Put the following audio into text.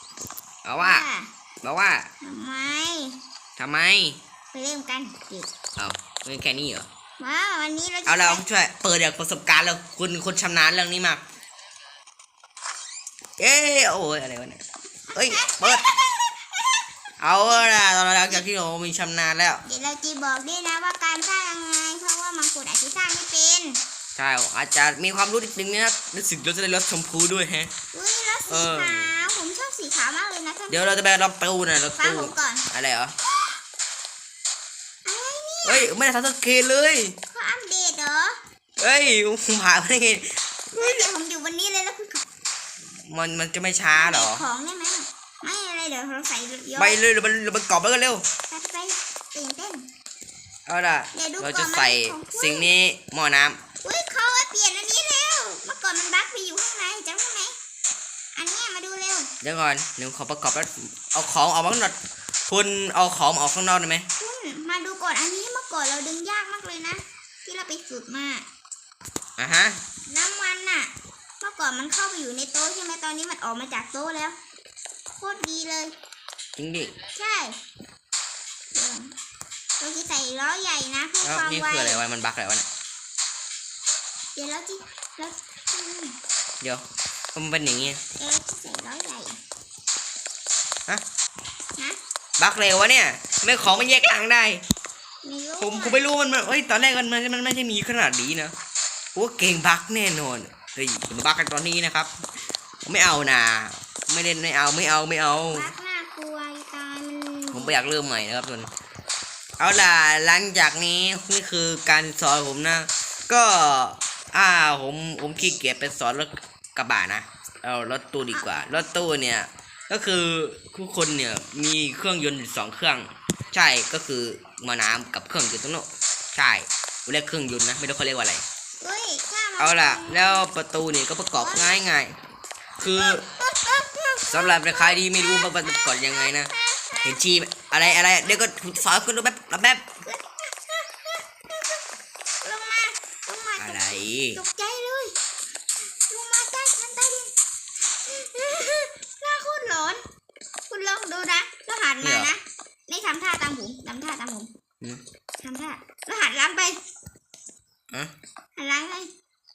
เอาว่าบอกว่าทำไมทำไมไปเริ่มกันดิเอาไม่แค่นี้เหรอว้าวันนี้เราจะเอาเราผู้ช่วยเปิดจากประสบการณ์แล้วคุณคุณชำนาญเรื่องนี้มากเอ้ยโอ้ยอะไรวะเนี่ยเอ้ยเปิด เอาละตอนหลังจากที่เรามีชำนาญแล้ว เดี๋ยวเราจะบอกด้วยนะว่าการสร้างยังไง เพราะว่าบางคนอาจจะสร้างไม่เป็นใช่อาจจะมีความรู้นิดนึงนะครับรู้สึกเราจะได้รถชมพูด้วยแฮะอุ้ยแล้วเอสีอขาวผมชอบสีขาวมากเลยนะท่านเดี๋ยวเราจะไปรับตู้นะรถฟังตู้ผมก่อนอะไรเหรออะไรเนี่ยเฮ้ยไม่ได้ทันสังเกตเลยเขาอัปเดตเหรอเฮ้ยผมผ่านไม่ได้ไงเฮ้ยเดี๋ยวผมอยู่วันนี้เลยแล้วคือมันมันจะไม่ช้าเหรอของได้ไหมไม่อะไร เดี๋ยวเราใส่เยอะไปเลยเราไปเราไปกรอบแล้วกันเร็วไปไปตื่นเต้นเอาล่ะเดี๋ยวดูเราก่จะอนใส่มันเป็นของสิ่งนี้หม้อน้ำอุ้ยเขาเอาเปลี่ยนอันนี้แล้วเมื่อก่อนมันบั๊กไปอยู่ข้างในจำได้ไหมอันเนี้ยมาดูเร็วเดี๋ยวก่อนหนึ่งขอประกอบแล้วเอาของออกมาข้างนอกคุณเอาของออกข้างนอกได้ไหมคุณมาดูก่อนอันนี้เมื่อก่อนเราดึงยากมากเลยนะ ที่เราไปฝึกมาอะฮะน้ำมันน่ะ เมื่อก่อนมันเข้าไปอยู่ในโต๊ะใช่ไหมตอนนี้มันออกมาจากโต๊ะแล้ว โคตรดีเลย จริงดิ ใช่เดี๋ยวเราจะใส่ล้อใหญ่นะเพื่อแล้วความนี่ไวคืออะไรวะ มันบั๊กอะไรวะเนี่ย เดี๋ยวเราจะเราอืมเดี๋ยว มันเป็นอย่างงี้ เดี๋ยวเราจะใส่ล้อใหญ่ฮะนะบั๊กเลยวะเนี่ย ไม่ของมันแยกหลังได้ ไม่รู้ผมผมอะไม่รู้มันมันเอ้ย ตอนแรกมันมันมันไม่ใช่มีขนาดนี้นะโอ้เก่งบั๊กแน่นอน เฮ้ยผมบั๊กกันตอนนี้นะครับไม่เอานะ ไม่เล่นไม่เอาไม่เอาไม่เอา บักน่ากลัวตายมันผมไปอยากเริ่มใหม่นะครับทุกคนเอาล่ะหลังจากนี้นี่คือการสอนผมนะ ก็อ่าผมผมขี้เกียจไปสอนรถกระบะนะเอารถตู้ดีกว่ารถตู้เนี่ย ก็คือทุกคนเนี่ยมีเครื่องยนต์อยู่สองเครื่อง ใช่ก็คือหมาน้ำกับเครื่องยนต์ตรงโน้นใช่เรียกเครื่องยนต์นะไม่รู้เขาเรียกว่าอะไร เฮ้ยข้ามเอาล่ะ แล้วประตูเนี่ยก็ประกอบง่ายง่ายๆคือ สำหรับใครที่ไม่รู้ว่ามันประกอบยังไงนะ เห็นชีไหมอะไรอะไรเดี๋ยวก็สอนคุณดูแป๊บแป๊บลงมาลงมาอะไรตกใจเลยลงมาใต้ชั้นใต้ดินน่าโคตรหลอน คุณลองดูนะแล้วหันมานะนี่ทำท่าตามผมทำท่าตามผมอืมทำท่าแล้วหันหล้างไปอะหันหล้างไป